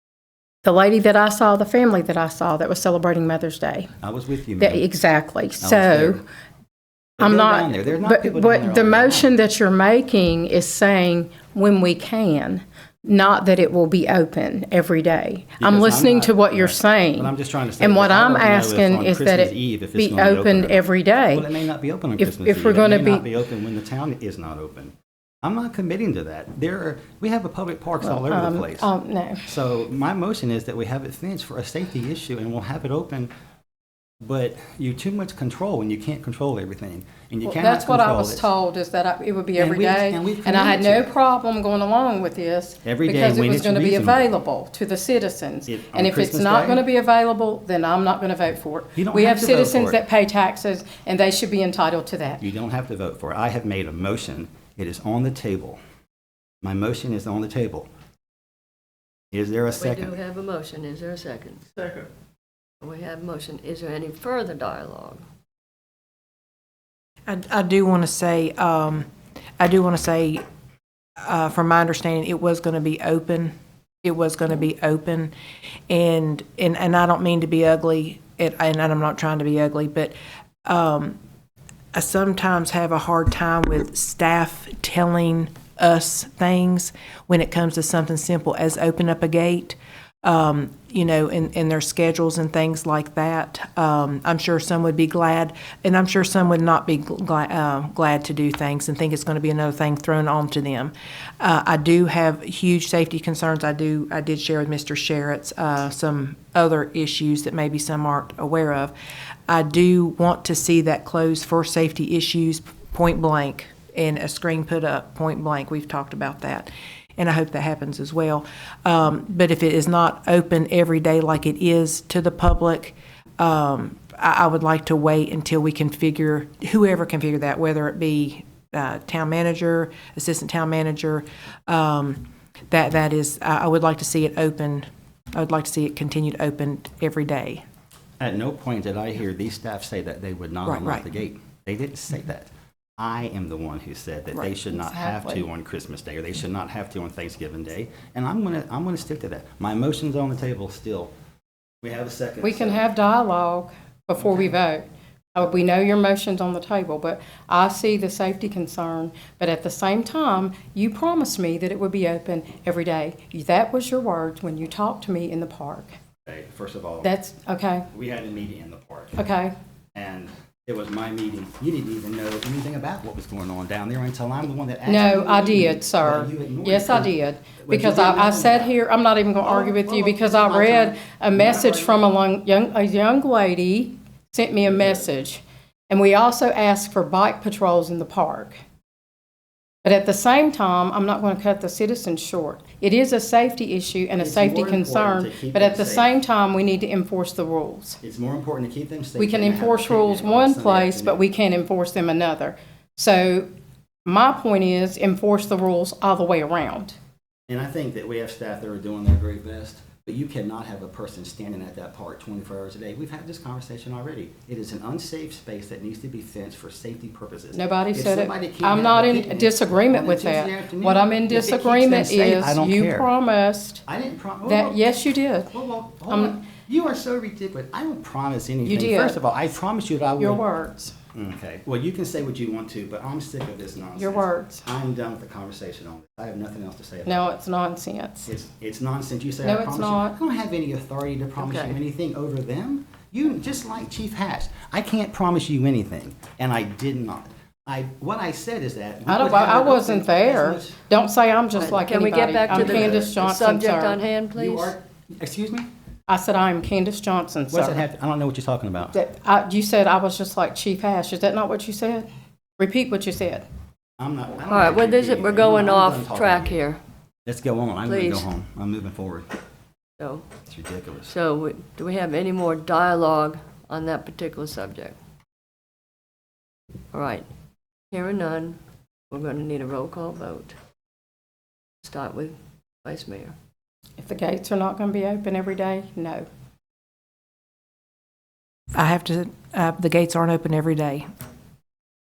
The lady that I saw, the family that I saw that was celebrating Mother's Day, I was with you, that- ma'am. exactly. there. So I'm They're not. down there. There's not but- people down there But the all the time. motion that you're making is saying when we can, not that it will be open every day. Because I'm I'm listening not- to what you're right. saying. But I'm just trying to say And that what I I'm don't know if asking on is that Christmas it Eve if be it's gonna be open or open not. every day. Well, it may not be open on If- Christmas if Eve. we're gonna It may be- not be open when the town is not open. I'm not committing to that. There are, we have a public parks all over the Um, place. Oh, no. So my motion is that we have it fenced for a safety issue and we'll have it open. But you too much control and you can't control everything and you Well, cannot That's what I control was it. told, is that I- it would be And every we- day. and we And I had no committed to it. problem going along with this. Every day Because it when was it's going to be reasonable. available to the citizens. It- on And if it's Christmas not Day? going to be available, then I'm not going to vote for You it. don't We have have to vote for citizens it. that pay taxes, and they should be entitled to that. You don't have to vote for it. I have made a motion. It is on the table. My motion is on the table. Is there a We do second? have a motion, is there a second? Second. We have a motion, is there any further dialogue? I, I do want to say, um, I do want to say, uh, from my understanding, it was going to be open. It was going to be open. And, and, and I don't mean to be ugly, and, and I'm not trying to be ugly, but, um, I sometimes have a hard time with staff telling us things when it comes to something simple as open up a gate, um, you know, and, and their schedules and things like that. Um, I'm sure some would be glad, and I'm sure some would not be glad, uh, glad to do things and think it's going to be another thing thrown onto them. Uh, I do have huge safety concerns. I do, I did share with Mr. Sherritt's, uh, some other issues that maybe some aren't aware of. I do want to see that closed for safety issues, point blank, and a screen put up, point blank. We've talked about that, and I hope that happens as well. Um, but if it is not open every day like it is to the public, um, I, I would like to wait until we can figure, whoever can figure that, whether it be uh, town manager, assistant town manager, um, that, that is, I, I would like to see it open, I would like to see it continued open every day. At no point did I hear these staff say that they would not Right, unlock right. the gate. They didn't say that. I am the one who said that they Right, should not have to exactly. on Christmas Day, or they should not have to on Thanksgiving Day, and I'm gonna, I'm gonna stick to that. My motion's on the table still. We have a second. We can so- have dialogue before we vote. Uh, We know your motion's on the table, but I see the safety concern. But at the same time, you promised me that it would be open every day. That was your words when you talked to me in the park. Okay, First of all, That's, okay, we had a meeting in the park. okay. and it was my meeting. You didn't even know anything about what was going on down there until I'm the one that asked. No, you. I did, sir. Well, you ignored Yes, I it. did. you Because didn't I, I know sat that. Oh, here, I'm not even going to argue with you well, because it's I my read turn. a message from a long, young, a young lady sent me a message. And we also asked for bike patrols in the park. But at the same time, I'm not going to cut the citizens short. It is a safety issue and a It's safety more important concern, to keep but them at the safe. same time, we need to enforce the rules. It's more important to keep them safe. We can than to have enforce a picnic rules on one Sunday place, but afternoon. we can't enforce them another. So my point is enforce the rules all the way around. And I think that we have staff that are doing their very best, but you cannot have a person standing at that park 24 hours a day. We've had this conversation already. It is an unsafe space that needs to be fenced for safety purposes. Nobody If said somebody it. can't I'm have not a in picnic disagreement on a with Tuesday that. afternoon, What I'm in if it keeps them disagreement safe, I is don't you care. promised I didn't promise. that, yes, you did. Hold on, hold Um, on. You are so ridiculous. I don't promise anything. did. First of all, I promised you that I would. Your words. Okay. Well, you can say what you want to, but I'm sick of this nonsense. Your words. I'm done with the conversation on this. I have nothing else to say. about No, it's nonsense. it. It's, it's nonsense. You say No, I it's promise not. you. I don't have any authority to promise Okay. you anything over them. You just like Chief Hatch. I can't promise you anything, and I did not. I what I said is that we I don't, would have I it wasn't open as there. much- Don't say I'm just like Can we get anybody. back to I'm the- Candace the Johnson, subject on sir. hand, You please? are. Excuse me. I said I am Candace Johnson, What's that sir. have? to- I don't know what you're talking about. That, I, you said I was just like Chief Ash. Is that not what you said? Repeat what you said. I'm not. I don't All right, well, this, is- we're going off track here. here, Let's go on. I'm going to go Please. home. I'm moving forward. so, It's ridiculous. so we- do we have any more dialogue on that particular subject? All right, hearing none, we're going to need a roll call vote. Start with Vice Mayor. If the gates are not going to be open every day, no. I have to, uh, the gates aren't open every day.